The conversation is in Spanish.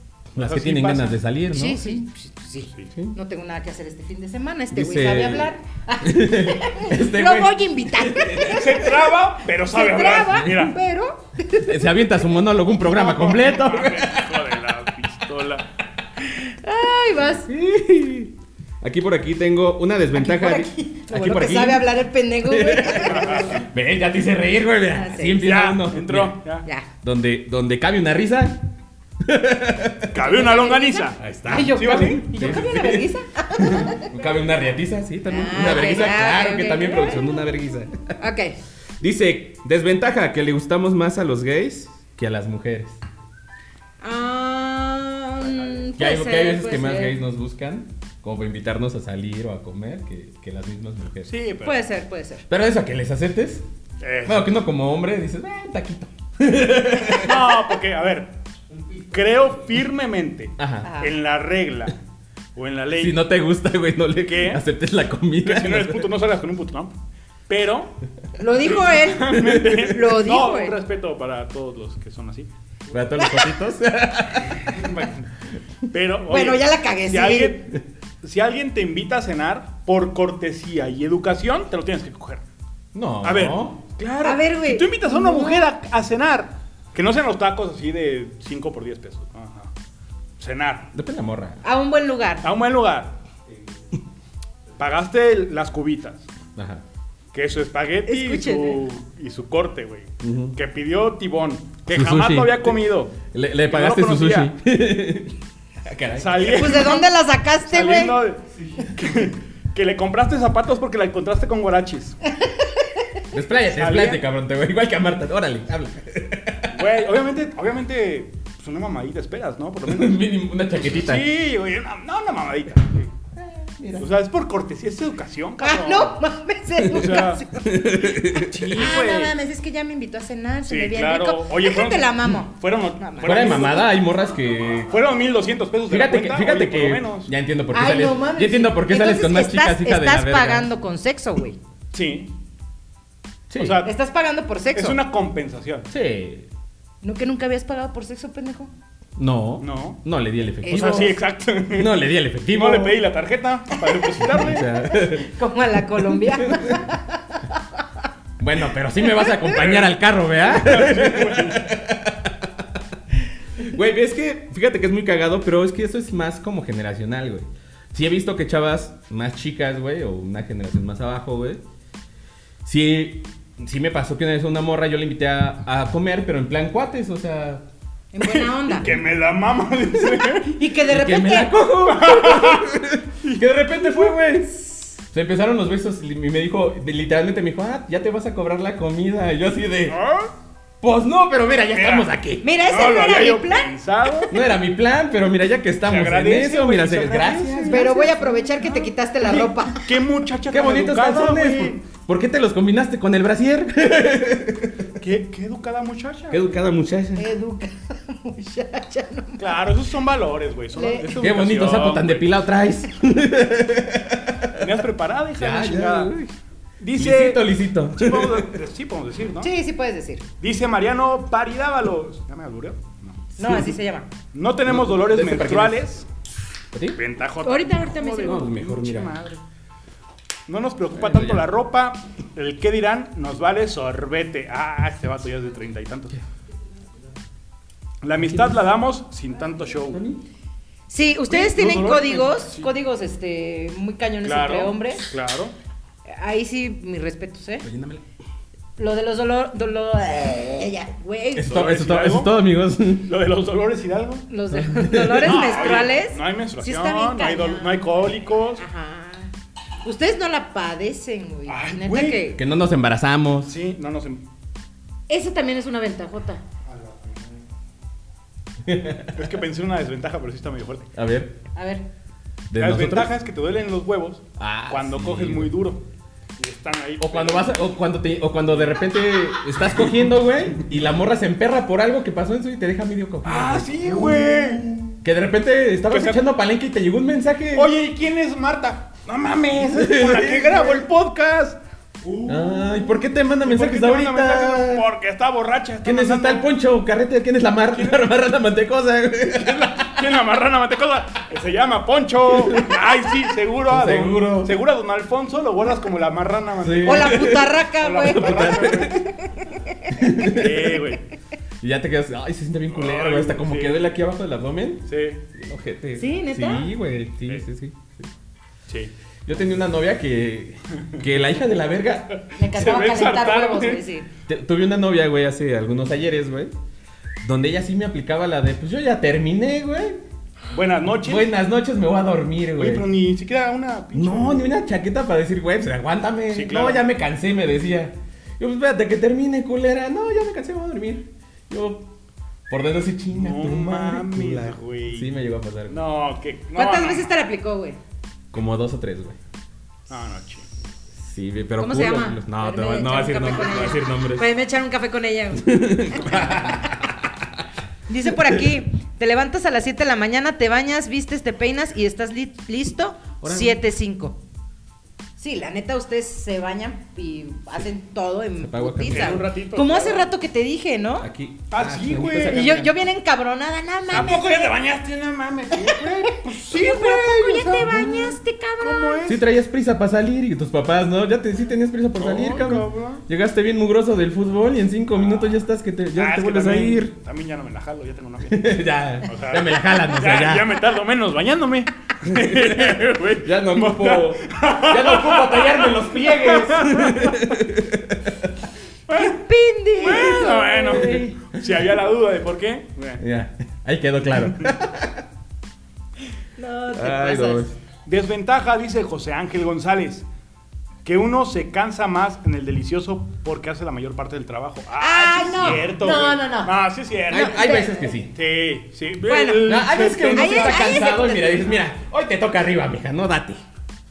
Las Eso que sí tienen pasa. ganas de salir, ¿no? Sí, sí, sí, sí. Sí. No tengo nada que hacer este fin de semana. Este güey Dice- sabe hablar. Este lo güey. voy a invitar. Se Se traba, pero sabe hablar. traba, Mira. pero. Se avienta su monólogo, un programa completo. Hijo de la pistola. Ay, vas. Sí. Aquí por aquí tengo una desventaja. Por aquí. Lo bueno que sabe hablar el pendejo, güey. Ven, ya te hice reír, güey. mira. Ah, sí. Así empieza Ya, uno. entró. Mira, ya. ya. Donde, donde cabe una risa. Cabe una longaniza. Ahí está. Ay, yo ¿Sí, cabe- vale? ¿Y yo cabe una vergüenza? Cabe una riatiza, sí, también. Ah, una verguiza, ok, ah, claro ok, que ok, también ok. producción, una verguiza. Ok. Dice, desventaja, que le gustamos más a los gays que a las mujeres. Ah, mm, Que hay, puede que hay ser, veces puede que más ser. gays nos buscan, como para invitarnos a salir o a comer, que, que las mismas mujeres. Sí, pero. Puede ser, puede ser. Pero eso, que les aceptes. Eh, Bueno, que uno como hombre dices, eh, un taquito. No, porque, a ver. Creo firmemente Ajá. en la regla o en la ley. Si no te gusta, güey, no le ¿Qué? aceptes la que comida. si no eres puto, no salgas con un puto, ¿no? Pero. Lo dijo él. Lo No, dijo un él. respeto para todos los que son así. Para todos los fotitos. Pero. oye, Bueno, ya la cagué, Si, sí. alguien, si alguien te invita a cenar, por cortesía y educación, te lo tienes que coger. No. A ver, no. claro. A ver, güey. Si tú invitas a una No. mujer a, a cenar, que no sean los tacos así de 5 por 10 pesos. Ajá. Cenar. Depende de la morra. A un buen lugar. A un buen lugar. Pagaste el- las cubitas. Ajá. Que su espagueti y Escuchen, su, y su corte, güey. Ujú. Que pidió tibón. Que Su jamás sushi. lo había comido. Le, le Que pagaste no lo su conocía. sushi. Ah, Caray. Sali- Pues de dónde la sacaste, güey. saliendo de- que, que le compraste zapatos porque la encontraste con guarachis. Despláyate, Salía. despláyate, cabrón, te güey. Igual que a Marta. Órale, habla. Güey, obviamente, obviamente, pues una mamadita esperas, ¿no? Por lo menos. Mínimo una chaquetita. Sí, güey, una- no, una mamadita. mira. O sea, es por cortesía, es educación, Ah, cabrón. no mames, es O sea, educación. Sí, Ah, güey. no mames, es que ya me invitó a cenar, se Sí, me viene claro. rico. Oye, Oye, fueron- te la mamo. Fueron, mames. Fuera de fueron- mamada, hay morras que. Fueron 1200 pesos de la Fíjate que, cuenta, fíjate oye, por que. lo menos. Ya entiendo por qué Ay, sales. no mames. ya entiendo por qué sales Entonces con más estás- chicas, hija de la Estás verga. pagando con sexo, güey. Sí. Sí. O sea, Estás pagando por sexo. es una compensación. Sí. ¿No que nunca habías pagado por sexo, pendejo? No. No. No le di el O efectivo. sea, Ah, sí, exacto. No le di el Y efectivo. no le pedí la tarjeta para depositarle. O sea, Como a la colombiana. bueno, pero sí me vas a acompañar al carro, ¿verdad? Güey, es que, fíjate que es muy cagado, pero es que eso es más como generacional, güey. Sí he visto que chavas más chicas, güey, o una generación más abajo, güey. Sí, sí me pasó que una vez una morra yo la invité a, a comer, pero en plan cuates, o sea... En buena onda. que me la mama, dice. Y que de y Que repente. me la cojo. que de repente fue, güey. Se empezaron los besos y me dijo, literalmente me dijo, ah, ya te vas a cobrar la comida. Y yo así de, ¿Ah? pues no, pero mira, ya Mira. estamos aquí. Mira, ese No no, lo era había mi yo plan. pensado. No era mi plan, pero mira, ya que estamos agradece, en eso, güey, mira, se se- agradece. gracias. Pero voy a aprovechar que te quitaste la ropa. Qué muchacha Qué tan bonitos educada, calzones. güey. ¿Por, por qué te los combinaste con el brasier? Qué, qué educada muchacha. Qué educada muchacha. Educa, muchacha. no. Claro, esos son valores, güey. son- Le- es Qué educación, bonito sapo tan güey. depilado traes. Tenías preparada, hija de Ya, la ya, chingada. uy. Dice. Licito, licito. Sí podemos, de- sí podemos decir, ¿no? Sí, sí puedes decir. Dice Mariano Paridábalos. ¿Ya me albureo? No. No, así se llama. No tenemos dolores de ese menstruales. ¿Sí? Ventaja. Ahorita, ahorita me No, sigo. mejor Pinche mira. madre. No nos preocupa Bueno, tanto ya. la ropa. El qué dirán nos vale sorbete. Ah, este vato ya es de treinta y tantos. La amistad la damos sin tanto show. Sí, ustedes Güey, tienen los dolores, códigos, sí. códigos este muy cañones entre Claro. hombres. Claro. Ahí sí, mis respetos, ¿eh? Rellénamela. Lo de los dolor, dolor, eh, ya, güey. Eso, es ¿Dolores todo- eso es todo- Hidalgo? eso es todo, amigos. Lo de los dolores Hidalgo. Los de- dolores No, menstruales. oye, no hay menstruación, sí está bien no, hay dol- cañón. no hay cólicos. Ajá. Ustedes no la padecen, güey. Ay, Neta güey. Que no nos embarazamos. Sí, no nos. em- Esa también es una ventajota. Es que pensé en una desventaja, pero sí está medio fuerte. A ver, A ver. de la nosotros. desventaja es que te duelen los huevos Ah, cuando sí, coges güey. muy duro. Y están ahí. O cuando vas a- o cuando te- o cuando de repente estás cogiendo, güey, y la morra se emperra por algo que pasó en su y te deja medio cogido. Ah, güey. sí, güey. Que de repente estabas Que se- echando palenque y te llegó un mensaje. Oye, ¿y quién es Marta? No mames, es con la que grabo el podcast. Uh. Ay, ¿por qué te manda ¿Y por qué mensajes te manda ahorita? mensajes? Porque está borracha. está ¿Quién es mandando- está el poncho carrete? ¿Quién es la mar? La marrana mantecosa, güey. ¿Quién la marrana matecosa? Que Eh, Se llama Poncho. Ay, sí, seguro. a don- Seguro. Seguro a don Alfonso lo guardas como la marrana Sí. matecosa. O la putarraca, O la güey. marrana, güey. Sí, güey. Y ya te quedas, ay, se siente bien culero, Ay, güey. Hasta como sí. que duele aquí abajo del abdomen. Sí, Bien Ojete. Sí, ¿neta? Sí, güey. Sí, Sí. sí, sí, sí. sí. Yo tenía una novia que. que la hija de la verga. Le encantaba Se ve calentar exaltar, huevos, güey. güey, sí. Te- tuve una novia, güey, hace algunos ayeres, güey. Donde ella sí me aplicaba la de, pues yo ya terminé, güey. Buenas noches. Buenas noches, me voy a dormir, Oye, güey. pero ni siquiera una pinche- No, ni una chaqueta para decir, güey, pues aguántame. Sí, claro. No, ya me cansé, me decía. Yo, pues espérate que termine, culera. No, ya me cansé, me voy a dormir. Yo, por dentro así, chinga, No tu madre, mames, culera. güey. Sí, me llegó a pasar. güey. No, que. no, ¿Cuántas no. veces te la aplicó, güey? Como dos o tres, güey. No, no, ching. Sí, güey, pero ¿Cómo se culo. llama? No, Para te irme voy- no va a decir echar un nombres, café con no va a ella. decir nombres. Para irme a echar un café con ella. güey. Dice por aquí, te levantas a las 7 de la mañana, te bañas, vistes, te peinas y estás li- listo Órale. 7-5. Sí, la neta, ustedes se bañan y hacen todo en paga putiza. En un ratito, Como claro. hace rato que te dije, ¿no? Aquí. Ah, sí, me gusta güey. esa Y yo, camisa. yo bien encabronada, no mames. ¿Tampoco ya te bañaste? No mames. güey. Pues sí, Oye, pero ¿a poco güey. ya te bañaste, cabrón? ¿Cómo es? Sí traías prisa para salir y tus papás, ¿no? Ya te, sí tenías prisa por Ay, salir, cabrón. cabrón. Llegaste bien mugroso del fútbol y en cinco minutos ya estás que te, ya Ah, te es que vuelves también- a ir. También ya no me la jalo, ya tengo novia. ya, O sea, ya me la jalan, o sea, ya, ya. ya me tardo menos bañándome. Güey. Ya no ocupo. ya no ocupo tallarme los pliegues. Pendejo. Bueno, bueno. Si había la duda de por qué. bueno. ya, ahí quedó claro. No, te Ay, pasas. no. Desventaja, dice José Ángel González, que uno se cansa más en el delicioso porque hace la mayor parte del trabajo. Ah, Ah, sí es no. cierto. No, güey. no, no. No, sí es cierto. Hay, hay veces que sí. Sí, sí. Bueno. El- No, hay veces que uno Ahí se es- está ahí es cansado y mira, el- dices, mira, hoy te toca arriba, mija, no date.